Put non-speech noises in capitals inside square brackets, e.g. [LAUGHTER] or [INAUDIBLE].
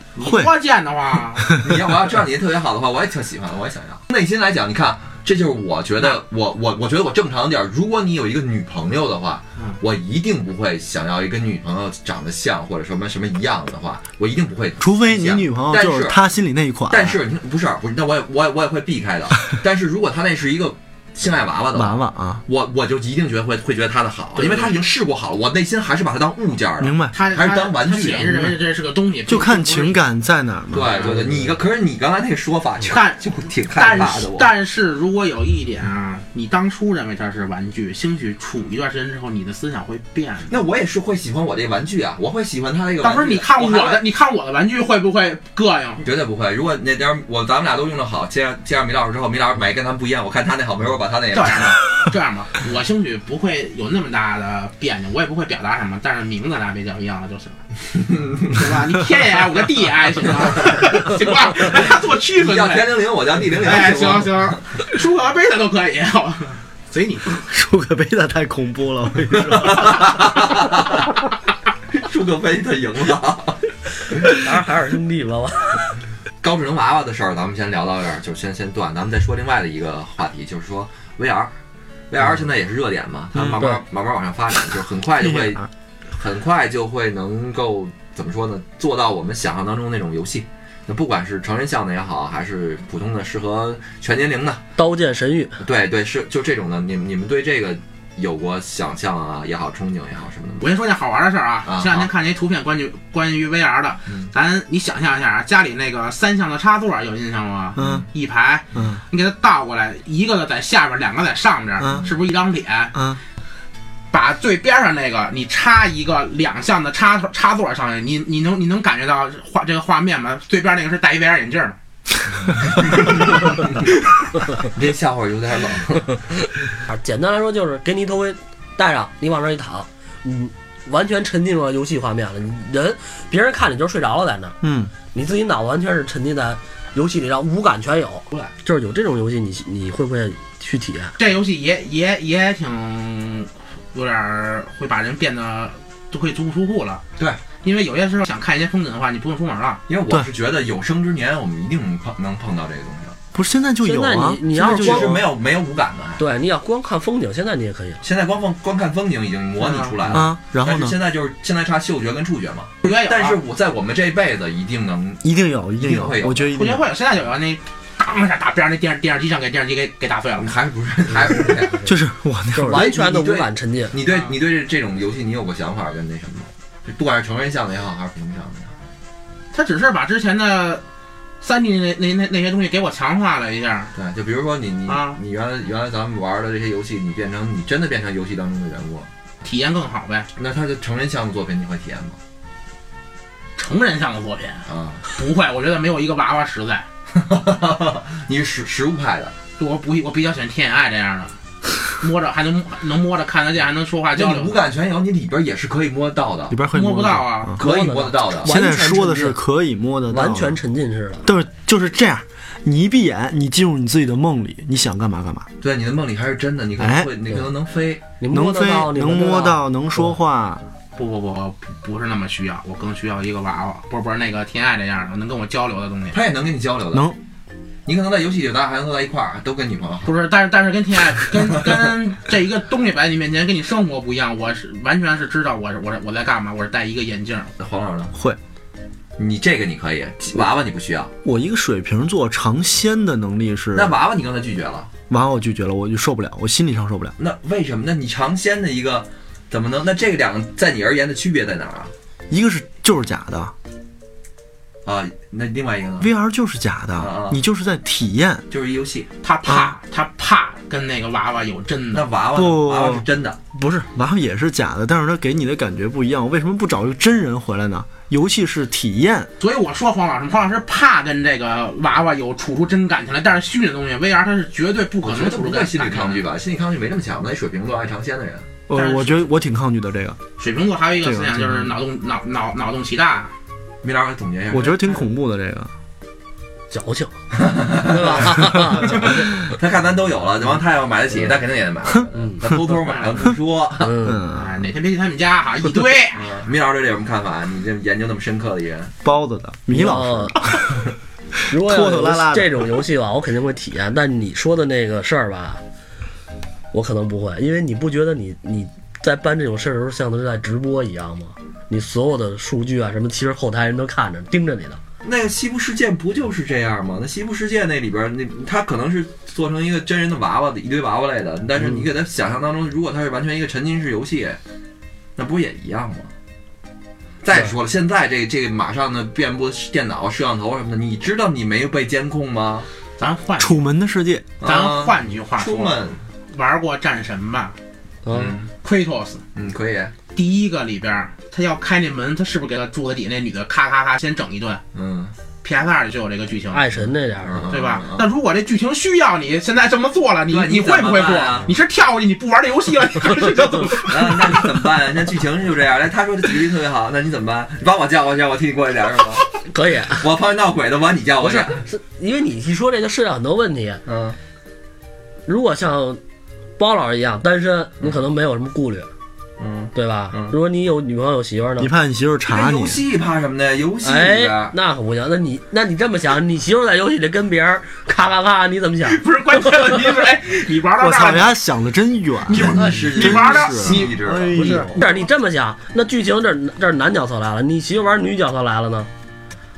你会多见 [LAUGHS] 的话，你要我要知道你特别好的话，我也挺喜欢的，我也想要。内心来讲，你看，这就是我觉得嗯我我我觉得我正常点儿。如果你有一个女朋友的话嗯，我一定不会想要一个女朋友长得像或者什么什么一样的话，我一定不会。除非你女朋友就是他心里那一款，但是你不是不是，那我也我也我也会避 [LAUGHS] 开的。但是如果他那是一个性爱娃娃的话娃娃啊，我我就一定觉得会会觉得他的好，对因为他已经试过好了，我内心还是把他当物件儿的。明白？他还是他当玩具他显示认为这是个东西，就看不是情。感在哪儿嘛。对对对，你个可是你刚才那个说法就但就挺害但怕的是我。但是如果有一点啊，你当初认为它是玩具，兴许处一段时间之后，你的思想会变的。那我也是会喜欢我这玩具啊，我会喜欢他那个玩具。到时候你看我我还的，你看我的玩具会不会膈应？绝对不会。如果那点我咱们俩都用的好，接上接上米老师之后，米老师买一跟咱们不一样，我看他那好，没准我把他那也这样 [LAUGHS] 吧， [LAUGHS] 这样吧，我兴许不会有那么大的别扭，我也不会表达什么，但是名字咱俩别叫一样了就行了， [LAUGHS] 行吧？你天也爱我，个地也爱，行吗？行吧？让他做区你分叫呗天。灵灵，我叫地灵灵。 [LAUGHS] 哎，行吗行，行，舒克和贝塔都可以，好吧随你。舒克贝塔太恐 [LAUGHS] 怖了，我跟你说。舒克菲他赢了。当然海尔兄弟吧， [LAUGHS] 我高智能娃娃的事儿，咱们先聊到这儿，就先先断。咱们再说另外的一个话题，就是说 VR。VR 现在也是热点嘛，它慢慢、慢慢往上发展，就很快就会，很快就会能够怎么说呢？做到我们想象当中那种游戏，那不管是成人向的也好，还是普通的适合全年龄的，刀剑神域，对对，是就这种的。你们你们对这个有过想象啊也好，憧憬也好什么的吗？我先说件好玩的事儿啊，啊前两天看那图片关于关于 VR 的，咱你想象一下啊，家里那个三项的插座有印象吗？嗯，一排，嗯你给它倒过来，一个在下边，两个在上边，嗯是不是一张脸？啊，把最边上那个你插一个两项的插插座上去，你你能你能感觉到画这个画面吗？最边那个是戴一 VR 眼镜的，你这笑话有点冷。啊简单来说就是给你一头盔戴上，你往那儿一躺，你完全沉浸入了游戏画面了。你人别人看你就是睡着了在那儿，嗯，你自己脑子完全是沉浸在游戏里，然后五感全有。就是有这种游戏你，你会不会去体验？这游戏也也也挺有点儿会把人变得都可以足不出户了。对，因为有些时候想看一些风景的话，你不用出门了。因为我对是觉得有生之年我们一定碰能碰到这个东西了。不是现在就有现在啊你，你要是现在就其有光实没有没有五感的，还对，你要光看风景，现在你也可以。现在光放光看风景已经模拟出来了。啊，然后但是呢，现在就是现在差嗅觉跟触觉嘛，我觉得有、啊，但是我在我们这一辈子一定能一定有，一定一定会有我觉得一我定觉得有，会有，现在有啊，那当一下打边上那电视电视机上给电视机给给打碎了。 [LAUGHS] 还不是还不是这 [LAUGHS] 样。就是我那会儿完全的无感沉浸。你对啊你对这这种游戏你有过想法跟那什么吗？不管是成人向的也好，还是普通向的也好，他只是把之前的三 D 那那那那些东西给我强化了一下。对，就比如说你你、啊你原来原来咱们玩的这些游戏，你变成你真的变成游戏当中的人物了，体验更好呗，那它的成人向的作品你会体验吗？成人向的作品啊， [LAUGHS] 不会，我觉得没有一个娃娃实在。你是实实物派的，我不我比较喜欢天眼爱这样的，摸着还能能摸着看得见，还能说话就交你五流。感全有，你里边也是可以摸得到的里，边会摸不得到啊可以摸得到的完。现在全沉说的浸是可以摸呃得到的，啊完全沉浸式的，但是就是这样，你一闭眼，你进入你自己的梦里，你想干嘛干嘛，对，你的梦里还是真的，你可能哎会，你可能能飞。你摸能得飞到，，你能闻得摸，到，能说话，不不不，我不不是那么需要，我更需要一个娃娃，不是不是那个天爱这样的能跟我交流的东西。他也能跟你交流的，能你可能在游戏里，大家还能在一块儿，都跟女朋友好。不是，但是但是跟天爱跟跟这一个东西摆在你面前，跟你生活不一样。我是完全是知道我是我是我在干嘛，我是戴一个眼镜，黄老师呢？会。你这个你可以，娃娃你不需要。我一个水瓶座尝鲜的能力是，那娃娃你刚才拒绝了，完我拒绝了，我就受不了，我心理上受不了。那为什么呢？你尝鲜的一个怎么能？那这个两个在你而言的区别在哪儿啊？一个是就是假的啊，那另外一个呢？ ，VR 就是假啊的，你就是在体验。就是一游戏。他怕啊他怕跟那个娃娃有真那的。娃娃呢不娃娃是真的，不是，娃娃也是假的，但是它给你的感觉不一样。为什么不找一个真人回来呢？游戏是体验，所以我说黄老师，黄老师怕跟这个娃娃有处出真感情来，但是虚拟的东西 VR 它是绝对不可我能觉得处不出会感心理情抗拒的。吧？心理抗拒没那么强的，水瓶座爱尝鲜的人。我但是我觉得我挺抗拒的这个，水瓶座还有一个这个啊思想就这是个脑洞脑脑脑洞奇大，米老师总结一下，我觉得挺恐怖的这个。矫 [LAUGHS] 情，对吧？ [LAUGHS] [LAUGHS] 他看咱都有了，完他要买得起，他肯定也得买。嗯他偷偷 [LAUGHS] 买了不说。啊 [LAUGHS] 嗯，嗯，哎，哪天别去他们家哈，一 [LAUGHS] 堆。米老师对这有什么看法？你这研究那么深刻的一人，包子的米老 [LAUGHS] 师，师，呃如果要有拖拖拉拉的这种游戏吧，我肯定会体验。但你说的那个事儿吧，我可能不会，因为你不觉得你你在办这种事儿的时候，像是在直播一样吗？你所有的数据啊什么，其实后台人都看着盯着你呢。那个西部世界不就是这样吗？那西部世界那里边儿，那他可能是做成一个真人的娃娃的一堆娃娃类的，但嗯是你给他想象当中，如果他是完全一个沉浸式游戏，那不也一样吗？再说了，现在这这个马上的遍布电脑、摄像头什么的，你知道你没有被监控吗？咱换， 《楚门的世界》啊咱换句话出说，门，玩过战神吧嗯，嗯？Kratos 嗯，可以，第一个里边儿，他要开那门，他是不是给他柱子底下那女的咔咔咔先整一顿嗯， ？PS 二里就有这个剧情，爱神这点嗯儿嗯啊，对吧嗯？那如果这剧情需要你现在这么做了，你对你会不会怎么办啊做？你是跳过去，你不玩这游戏了，你还是这么？啊，那你怎么办？那剧情就这样。来，他说的举例特别好，那你怎么办？你把我叫过去，我替你过一点是吗？可以。 [LAUGHS] 我碰见闹鬼的，我把你叫不过去是。，是因为你一说这就涉及到很多问题。嗯，如果像包老师一样单身，你可能没有什么顾虑，嗯，对吧？嗯如果你有女朋友、有媳妇儿呢你？怕你媳妇儿查这你游，戏怕什么的？游戏里哎边，，那可不行。那你那你这么想，你媳妇儿在游戏里跟别人咔咔咔，你怎么想？ [LAUGHS] [LAUGHS] 不是关键问题是，哎，你玩到我这操，儿人了，家想的真远。真的是你玩的细致哎了。呦不是，这你这么想，那剧情这儿这儿男角色来了，你媳妇儿玩女角色来了呢？